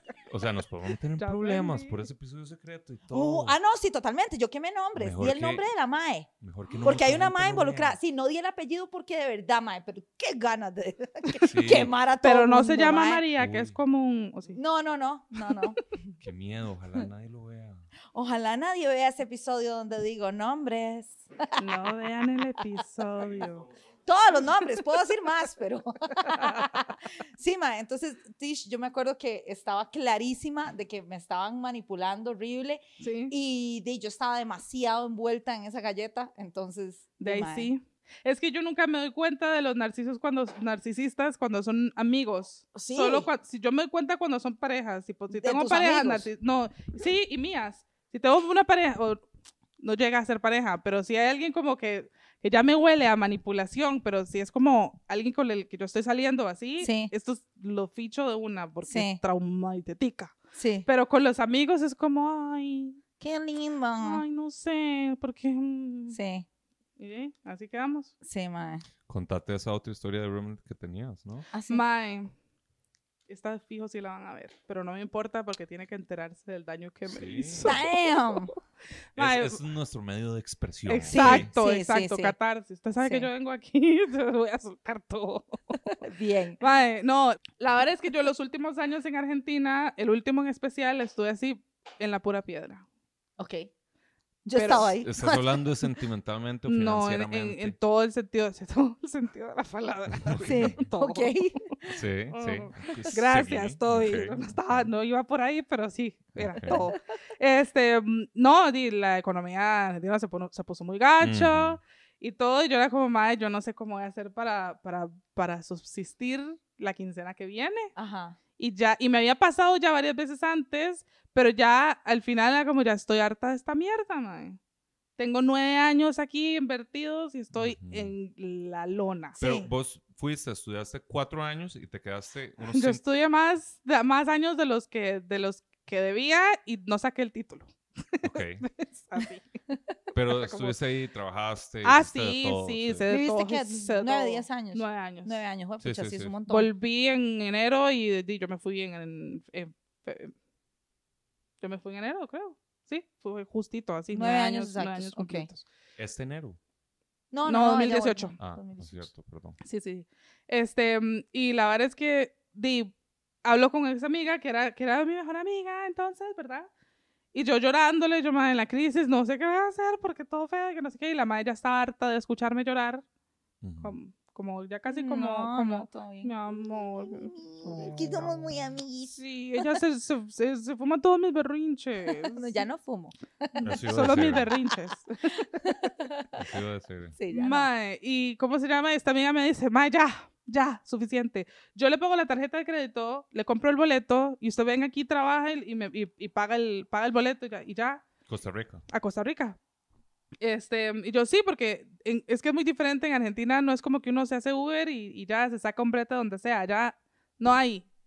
O sea, nos podemos tener Ya Uh, problemas aprendí. por ese episodio secreto y todo. Oh, ah, no, sí, totalmente. Yo quemé nombres. Mejor Di el que- nombre de la mae. Mejor que no Porque nos hay una pregunten mae involucrada. nada. Sí, no di el apellido porque de verdad, mae. Pero qué ganas de Sí, quemar a todo Pero no mundo, se llama mae. María, que es Uy. como un... o sí. No, no, no. No, no. Qué miedo, ojalá nadie lo vea. Ojalá nadie vea ese episodio donde digo nombres. No vean el episodio. Todos los nombres, puedo decir más, pero. sí, ma, entonces, Tish, yo me acuerdo que estaba clarísima de que me estaban manipulando horrible Sí. y de, yo estaba demasiado envuelta en esa galleta, entonces. De ahí mae, sí. Es que yo nunca me doy cuenta de los narcisos cuando narcisistas cuando son amigos. Sí. Solo cua- si yo me doy cuenta cuando son parejas. Si, pues, si De tengo tus parejas amigos. narcis- no, sí y mías. Si tengo una pareja o no llega a ser pareja, pero si hay alguien como que que ya me huele a manipulación, pero si es como alguien con el que yo estoy saliendo así, Sí. esto es lo ficho de una porque Sí. es trauma y te tica. Sí. Pero con los amigos es como ay, Qué lindo. ay, no sé, porque mm". Ah. Sí, Y, eh, así quedamos. sí, ma. Contate esa otra historia de Remnant que tenías, ¿no? Así. Mae, está fijo si la van a ver, pero no me importa porque tiene que enterarse del daño que me Sí. hizo. Damn. Mae, Es, es nuestro medio de expresión. ¿ok? Exacto, Sí, sí, exacto, sí. catarsis. Usted sabe que Sí. yo vengo aquí, yo voy a soltar todo. Bien. Mae, no, la verdad es que yo los últimos años en Argentina, el último en especial, estuve así en la pura piedra. Ok. Yo Pero- estaba ahí. ¿Estás hablando de sentimentalmente o No, en, en- financieramente? en todo el sentido, en todo el sentido de la palabra. Sí, Todo. ok. Sí, Oh, sí. Sí, Gracias, todo. y ok. No, estaba- no iba por ahí, pero sí, era Ok. todo. Este, mm, no, di, la economía argentina se, pono- se puso muy gacho Ujú. y todo. Y yo era como, madre, yo no sé cómo voy a hacer para, para, para subsistir la quincena que viene. Ajá. Y ya, y me había pasado ya varias veces antes, pero ya al final era como, ya estoy harta de esta mierda, madre. Tengo nueve años aquí invertidos y estoy Ujú. en la lona. Pero Sí. vos fuiste, estudiaste cuatro años y te quedaste unos Yo cinco. estudié más, da- más años de los, que, de los que debía y no saqué el título. ok. Es así. Pero Como- estuviste ahí, trabajaste. ah, hiciste de sí, todo, sí, sé de ¿Viviste todo, que sé de nueve, todo. diez años? Nueve años. Nueve años, fue Sí, pucha, sí, sí, es sí. un montón. Volví en enero y, di, yo me fui en, en- en fe- Yo me fui en enero, creo. Sí, fue justito, así. Nueve Nueve, años, años nueve exactos, años ok. completos. Este enero. No, No, no, no, ella 2018. volvió, Ah, no 2018. es cierto, perdón. Sí, sí. Este, mm, y la verdad es que di, hablo con esa amiga que era, que era mi mejor amiga entonces, ¿verdad? Y yo llorándole, yo, madre, en la crisis, no sé qué voy a hacer porque todo feo, que no sé qué. Y la madre ya estaba harta de escucharme llorar, Ujú. como, como ya casi como, No, como Mm. no, todo bien. mi amor. que somos muy amiguitos. Sí, ella se, se, se- se fuma todos mis berrinches. No, ya no fumo. Eso iba a Solo mis decir, berrinches. eso iba a decir. Sí, ya no. Mae, ¿y cómo se llama? Esta amiga me dice, Mae, ya, ya, suficiente. Yo le pongo la tarjeta de crédito, le compro el boleto y usted venga aquí, trabaja y, y me- y- y paga, el, paga el boleto y ya, y ya, Costa Rica. a Costa Rica. Este, y yo sí, porque en- es que es muy diferente en Argentina, no es como que uno se hace Uber y, y ya se saca un brete donde sea, ya no hay,